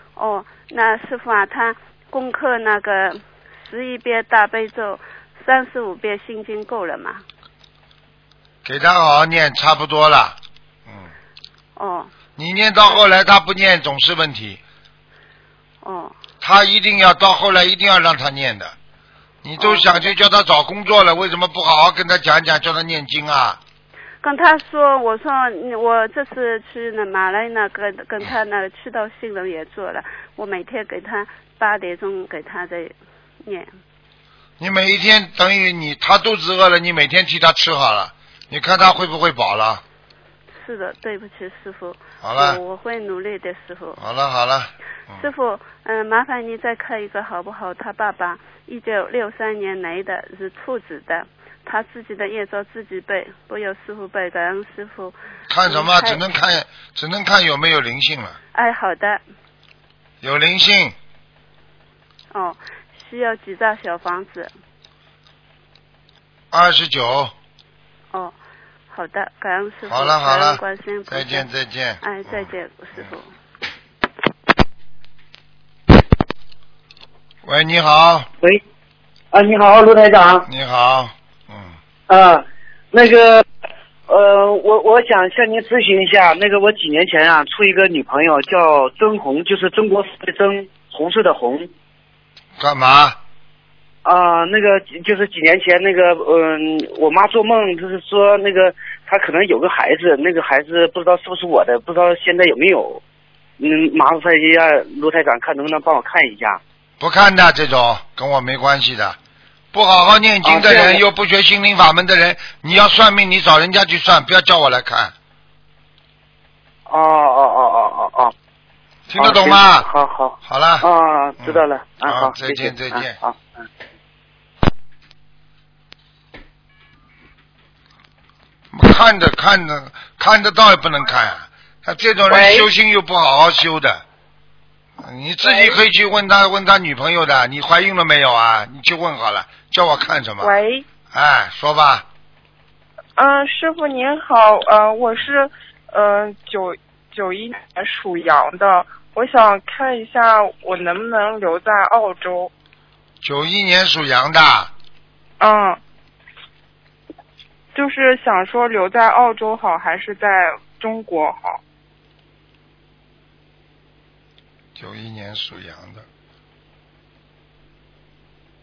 哦，那师傅啊，他功课那个十一遍大悲咒，三十五遍心经够了吗？给他好好念，差不多了。嗯，哦你念到后来他不念总是问题，哦他一定要到后来一定要让他念的。你都想去叫他找工作哦了，为什么不好好跟他讲讲，叫他念经啊？跟他说，我说你我这次去那马来那跟跟他那去到新人也做了，我每天给他八点钟给他在念。你每一天等于你他肚子饿了，你每天替他吃好了，你看他会不会饱了？是的，对不起师傅，好了我，我会努力的，师傅。好了，好了。师傅，嗯、麻烦您再看一个好不好？他爸爸一九六三年来的，是兔子的，他自己的业照自己背，不由师傅背，感恩师傅。看什么？嗯还只能看，只能看有没有灵性了。哎，好的，有灵性，哦，需要几幢小房子？二十九。哦，好的，感恩师傅，好了好嗯感了恩关心，再见。再见。哎，再嗯。见，师傅。喂，你好，喂，啊，你好，卢台长，你好，嗯，啊，那个，呃，我我想向您咨询一下，那个我几年前啊，处一个女朋友叫曾红，就是中国的曾，红色的红，干嘛？啊、那个就是几年前那个，嗯、我妈做梦就是说那个她可能有个孩子，那个孩子不知道是不是我的，不知道现在有没有。嗯，麻烦一下卢台长，看能不能帮我看一下。不看的这种跟我没关系的。不好好念经的啊对人，我又不学心灵法门的人，你要算命，你找人家去算，不要叫我来看，哦哦哦哦哦哦，听得懂吗哦？行好好。好了，啊，知道了。嗯啊，好好，谢再谢见再啊见好。看着看着看得到也不能看啊，他这种人喂修心又不好好修的，你自己喂可以去问他问他女朋友的，你怀孕了没有啊？你去问好了，叫我看什么？喂，哎，说吧，嗯、师傅您好，呃，我是嗯九九一年属羊的，我想看一下我能不能留在澳洲。九一年属羊的，嗯，就是想说留在澳洲好还是在中国好？九一年属羊的，